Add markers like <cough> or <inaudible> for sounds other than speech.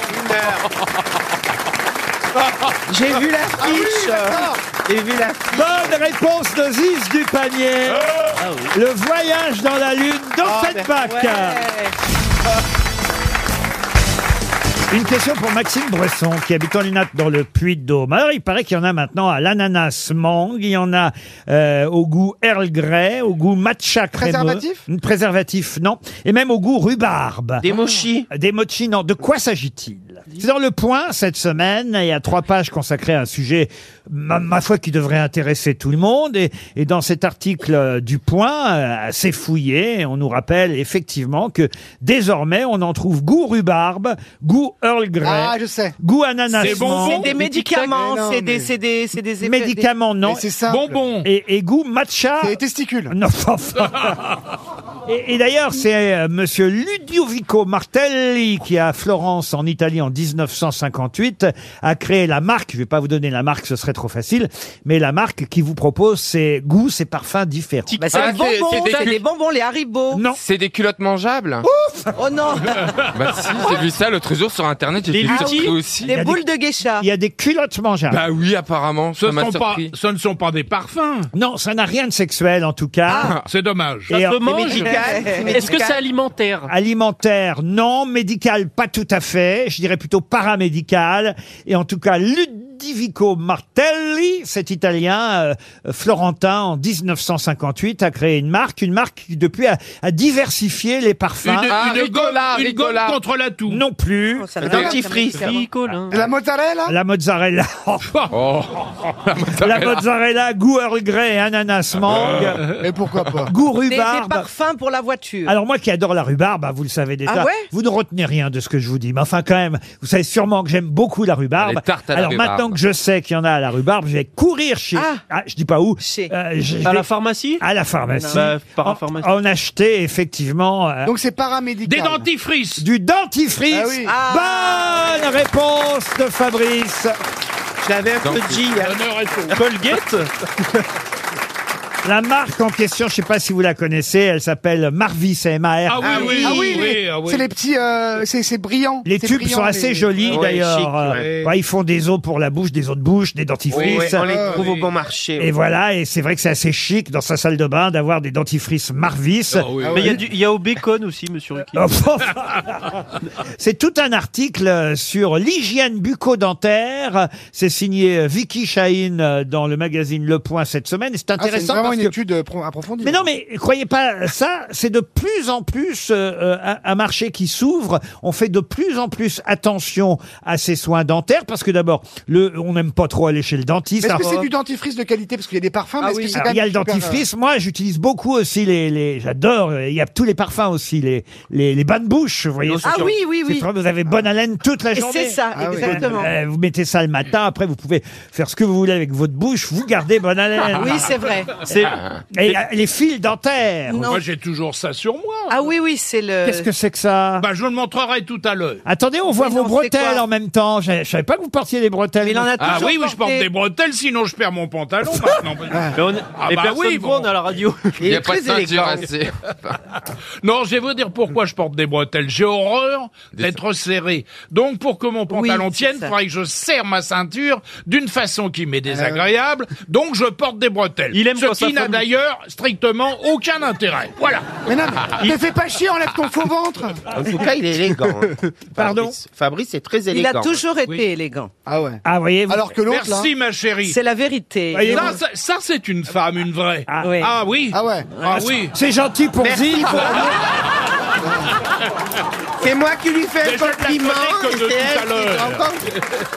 réponse. <laughs> J'ai vu l'affiche. d'accord. J'ai vu la. Ah Bonne réponse de Ziz du panier. Ah Le voyage dans la lune dans cette Pâques. Une question pour Maxime Bresson, qui habite en Linate dans le Puy-de-Dôme. Alors, il paraît qu'il y en a maintenant à l'ananas mangue, il y en a euh, au goût Earl Grey, au goût matcha crémeux. Préservatif Préservatif, non. Et même au goût rhubarbe. Ah. Des mochis. Des mochis, non. De quoi s'agit-il C'est dans le point cette semaine. Il y a trois pages consacrées à un sujet, ma, ma foi, qui devrait intéresser tout le monde. Et, et dans cet article euh, du point, euh, assez fouillé, on nous rappelle effectivement que désormais, on en trouve goût rhubarbe, goût Earl Grey, Ah, je sais. goût ananas, C'est bonbon, C'est des Des Tic Tac. médicaments, c'est Mais des, non, c'est des, c'est des effets- médicaments, non. Mais c'est ça. Bonbon. Et, et goût matcha. C'est les testicules. Non, enfin. Et, et d'ailleurs, c'est euh, Monsieur Ludovico Martelli qui, à Florence, en Italie, en 1958, a créé la marque. Je vais pas vous donner la marque, ce serait trop facile, mais la marque qui vous propose ses goûts, ses parfums différents. Bah, c'est des bonbons, c'est des bonbons, les Haribo. Non. C'est des culottes mangeables Ouf Oh non <laughs> Bah si, j'ai vu ça l'autre jour sur internet, j'ai été surpris aussi. Les boules de geisha. Il y a des culottes mangeables. Bah oui, apparemment, Ce, ça m'a sont pas, surpris. ce ne sont pas des parfums. Ah, Non, ça n'a rien de sexuel en tout cas. Ah, C'est dommage. Et Ça se en- mange. médical, Est-ce médical. que c'est alimentaire Alimentaire, non. Médical, pas tout à fait. Je dirais plutôt paramédical. Et en tout cas, Ludovico Martelli, cet Italien euh, florentin, en 1958, a créé une marque, une marque qui depuis a, a diversifié les parfums. Une, Ah, une Ricola, gomme- une gomme Ricola. contre la toux. Non plus. Oh, ça Le va, ça me dentifrice. fait vraiment- hein. Nicolas. La mozzarella La mozzarella. <laughs> Oh la mozzarella, goût Earl Grey et ananas mangue. Et pourquoi pas Goût Des, des rhubarbe. parfums pour la voiture. Alors moi qui adore la rhubarbe, hein, vous le savez déjà, Ah ouais vous ne retenez rien de ce que je vous dis. Mais enfin quand même, vous savez sûrement que j'aime beaucoup la rhubarbe. Les tartes à la Alors rhubarbe. maintenant que je sais qu'il y en a à la rhubarbe, je vais courir chez... Ah. je dis pas où. Chez. Euh, je- je À vais la pharmacie à la pharmacie. Bah, par En- la pharmacie. En, acheter effectivement euh, Donc c'est Des paramédical. dentifrices. du dentifrice. Bah Ah oui. Ah. Bonne réponse de Fabrice. Je l'avais un peu Donc, dit. hein. Honneur et faux. Colgate La marque en question, je sais pas si vous la connaissez, elle s'appelle Marvis, m a r Ah oui, Ah oui, Ah oui, oui, les- ah oui. c'est les petits, euh, c'est c'est brillant. Les C'est tubes brillant, sont assez les- Ah, jolis Ouais, chic, d'ailleurs. Euh, ouais. ouais, ils font des os pour la bouche, des os de bouche, des Oui, dentifrices. ouais, on les Ah, trouve oui. au bon marché. Et voilà, et c'est vrai que c'est assez chic dans sa salle de bain d'avoir des dentifrices Marvis. Oh, Ah oui. Ah Mais il y, a ouais. du- il y a au bacon aussi, monsieur Ruquier. <laughs> c'est tout un article sur l'hygiène bucco-dentaire. C'est signé Vicky Chahine euh, dans le magazine Le Point cette semaine. Et C'est Ah, c'est intéressant vraiment parce une que... étude euh, pro- approfondie. Mais non, mais croyez pas ça, c'est de plus en plus euh, euh, un, un marché qui s'ouvre. On fait de plus en plus attention à ces soins dentaires parce que d'abord, le, on n'aime pas trop aller chez le dentiste. Mais Est-ce que Alors, c'est du dentifrice de qualité Parce qu'il y a des parfums, mais est-ce que c'est Ah alors, quand il y a le même super, euh, dentifrice. Moi, j'utilise beaucoup aussi les, les j'adore. euh, Il y a tous les parfums aussi, les les, les bains de bouche. Vous voyez. Ah oui, oui, C'est oui. vrai, Vous avez bonne haleine toute la Et journée. c'est ça, Ah oui. exactement. Euh, vous mettez ça le matin. Après, vous pouvez faire ce que vous voulez avec votre bouche. Vous gardez bonne haleine. Oui, c'est vrai. Ah. C'est Et euh, les fils dentaires. Non. Moi, j'ai toujours ça sur moi. Ah oui, oui, c'est le. Qu'est-ce que c'est que ça Bah, je le montrerai tout à l'heure. Attendez, on voit Mais vos non, c'est bretelles quoi en même temps. Je je savais pas que vous portiez des bretelles. Mais il en a Ah toujours oui, oui, je porte porté. Ah, des bretelles, sinon je perds mon <laughs> pantalon maintenant. Mais on- et bah personne oui, voit, bon. on est à la radio. Il n'y a est pas de très ceinture élégant. assez. <laughs> Non, je vais vous dire pourquoi je porte des bretelles. J'ai horreur Des- d'être serré. Donc, pour que mon pantalon c'est tienne, il ça. Ah faudrait que je serre ma ceinture d'une façon qui m'est désagréable. Donc, je porte des bretelles. Il aime Ce quand sa qui n'a femme- d'ailleurs strictement aucun intérêt. Voilà. euh, Ah. Mais non, ne fais pas chier, enlève ton faux ventre. En tout cas, il est élégant. hein. <laughs> Pardon Fabrice, Fabrice est très Il élégant. a toujours été Oui. élégant. Ah ouais. Ah, voyez. vous- Alors que l'autre, là. Merci, ma chérie. C'est la vérité. Voyez, Ça, ça, ça, c'est une femme, une vraie. Ah. Oui. Ah oui. Ah ouais. Ah oui. C'est gentil pour Zil. C'est moi qui lui fais un Déjà, je la compliment. connais et que de c'est tout à elle qui l'heure. encore-